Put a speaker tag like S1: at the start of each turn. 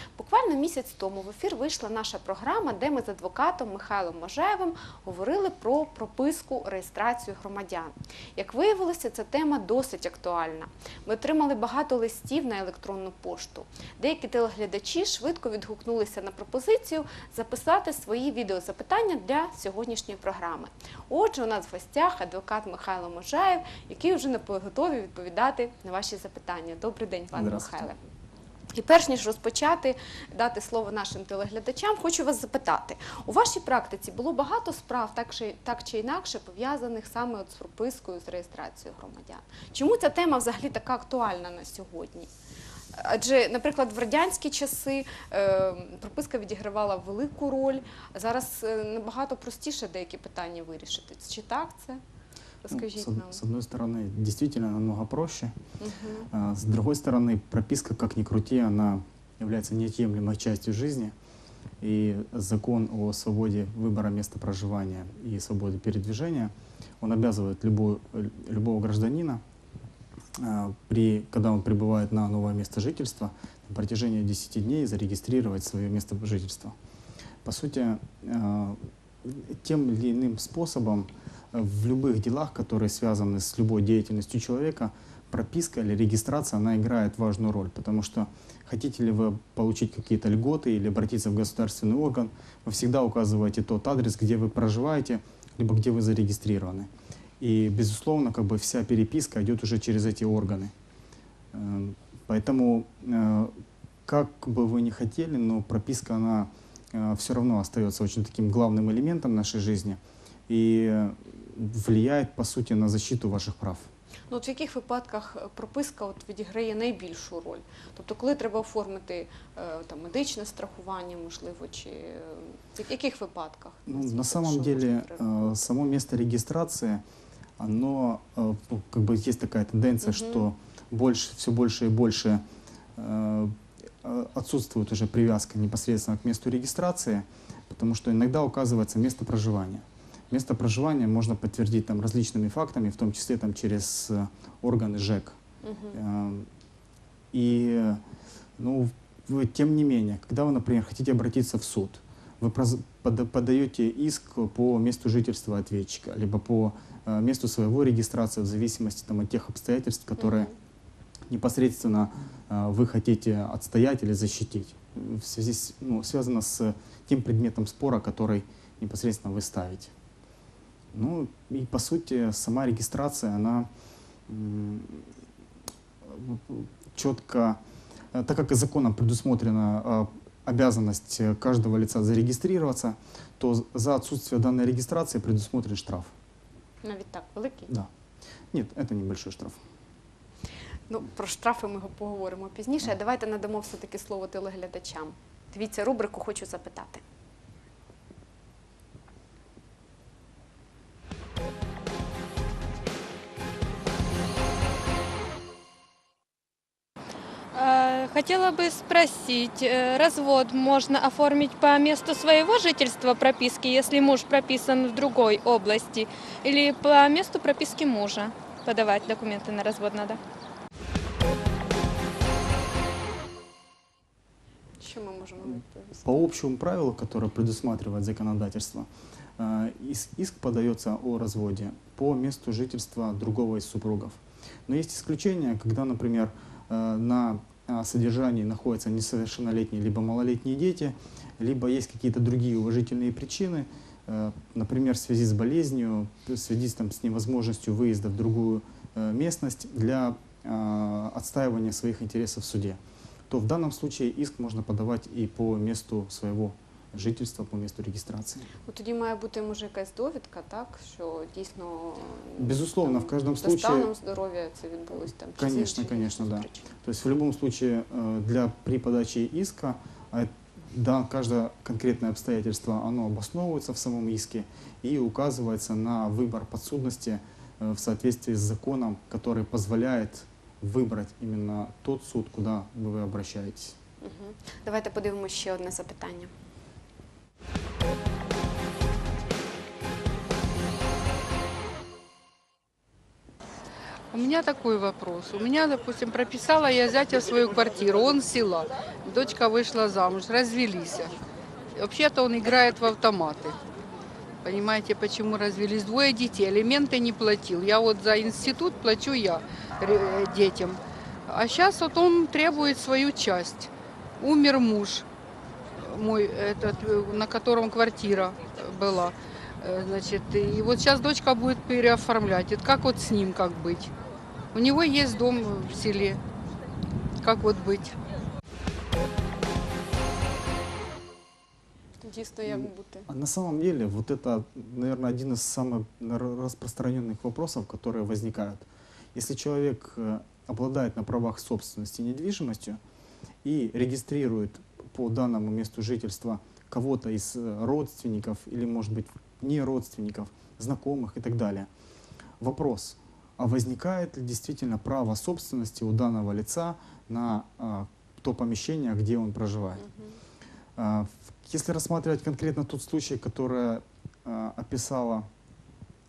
S1: Буквально місяць тому в ефір вийшла наша програма, де ми з адвокатом Михайлом Можаєвим говорили про прописку реєстрацію громадян. Як виявилося, ця тема досить актуальна. Ми отримали багато листів на електронну пошту. Деякі телеглядачі швидко відгукнулися на пропозицію записати свої відеозапитання для сьогоднішньої програми. Отже, у нас в гостях адвокат Михайло Можаєв, який вже не готові відповідати на ваші запитання. Добрий день, пане. Михайле. І перш ніж розпочати дати слово нашим телеглядачам, хочу вас запитати: у вашій практиці було багато справ, так чи так чи інакше пов'язаних саме от з пропискою з реєстрацією громадян. Чому ця тема взагалі така актуальна на сьогодні? Адже, наприклад, в радянські часи е, прописка відігравала велику роль. Зараз е, набагато простіше деякі питання вирішити. Чи так це?
S2: Ну,
S1: Розкажіть
S2: с, од-
S1: нам.
S2: с одной стороны, действительно намного проще. А с другой стороны, прописка, как ни крути, она является неотъемлемой частью жизни. И закон о свободе выбора места проживания и свободе передвижения, он обязывает любой, э, любого гражданина, а, при, когда он прибывает на новое место жительства, на протяжении 10 дней зарегистрировать свое место жительства. По сути, э, тем или иным способом в любых делах, которые связаны с любой деятельностью человека, прописка или регистрация, она играет важную роль, потому что хотите ли вы получить какие-то льготы или обратиться в государственный орган, вы всегда указываете тот адрес, где вы проживаете, либо где вы зарегистрированы. И, безусловно, как бы вся переписка идет уже через эти органы. Э, Поэтому, э, как бы вы ни хотели, но прописка, она все равно остается очень таким главным элементом нашей жизни и э, влияет, по сути, на защиту ваших прав.
S1: Ну, от в яких випадках е, прописка от відіграє найбільшу роль? Тобто, коли треба оформити е, там, медичне страхування, можливо, чи е, в яких випадках?
S2: Ну, на самом деле, э, само место регистрации, оно, э, ну, как бы есть такая тенденция,
S1: угу.
S2: что больше, все больше и больше э, отсутствует уже привязка непосредственно к месту регістрації, потому что іноді указывается место проживання. Место проживания можно подтвердить там различными фактами, в том числе там через э, органы ЖЭК.
S1: Мгм.
S2: Эм, И, ну, вы, тем не менее, когда вы, например, хотите обратиться в суд, вы подаете иск по месту жительства ответчика, либо по э, месту своего регистрации, в зависимости там, от тех обстоятельств, которые
S1: Мгм.
S2: непосредственно э, вы хотите отстоять или защитить. В связи с, ну, связано с тем предметом спора, который непосредственно вы ставите. Ну и по сути сама регистрация, она четко, э, так как законом предусмотрена э, обязанность каждого лица зарегистрироваться, то за отсутствие данной регистрации предусмотрен штраф.
S1: Ну, Навіть так, великий?
S2: Да. Ні, це небольшой штраф.
S1: Ну, про штрафи ми поговоримо пізніше. Давайте надамо все-таки слово телеглядачам. Дивіться, рубрику хочу запитати.
S3: Хотела бы спросить, э, развод можно оформить по месту своего жительства прописки, если муж прописан в другой области, или по месту прописки мужа подавать документы на развод надо?
S1: Ми можемо відповісти?
S2: По общему правилу, которое предусматривает законодательство, э, ис- иск подается о разводе по месту жительства другого из супругов. Но есть исключения, когда, например, э, на содержании находятся несовершеннолетние либо малолетние дети, либо есть какие-то другие уважительные причины, э, например, в связи с болезнью, в связи там, с невозможностью выезда в другую э, местность для э, отстаивания своих интересов в суде. то в данном случае иск можно подавать и по месту своего жительства по місту реєстрації.
S1: От тоді має бути може якась довідка, так що дійсно
S2: безусловно
S1: там,
S2: в
S1: кожному
S2: случае...
S1: станом здоров'я це відбулось там.
S2: Конечно, конечно, да. То есть в любом случае э, для при подаче иска э, да, каждое конкретное обстоятельство, оно обосновывается в самом иске и указывается на выбор подсудности э, в соответствии с законом, который позволяет выбрать именно тот суд, куда вы обращаетесь.
S1: Угу. Давайте посмотрим еще одно запитання.
S4: У меня такой вопрос. У меня, допустим, прописала я зятя в свою квартиру, он села. Дочка вышла замуж, развелись. Вообще-то он играет в автоматы. Понимаете, почему развелись? Двое детей, алименты не платил. Я вот за институт плачу я детям. А сейчас вот он требует свою часть. Умер муж мой, этот, на котором квартира была. Э, Значит, и вот сейчас дочка будет переоформлять. Это как вот с ним как быть? У него есть дом в селе. Как вот быть?
S1: Дійсно, як бути?
S2: А на самом деле вот это, наверное, один из самых распространенных вопросов, которые возникают. Если человек э, обладает на правах собственности недвижимостью и регистрирует по данному месту жительства кого-то из э, родственников или, может быть, не родственников, знакомых и так далее. Вопрос, возникает ли действительно право собственности у данного лица на а, то помещение, где он проживает? А, в- Если рассматривать конкретно тот случай, который а, описала,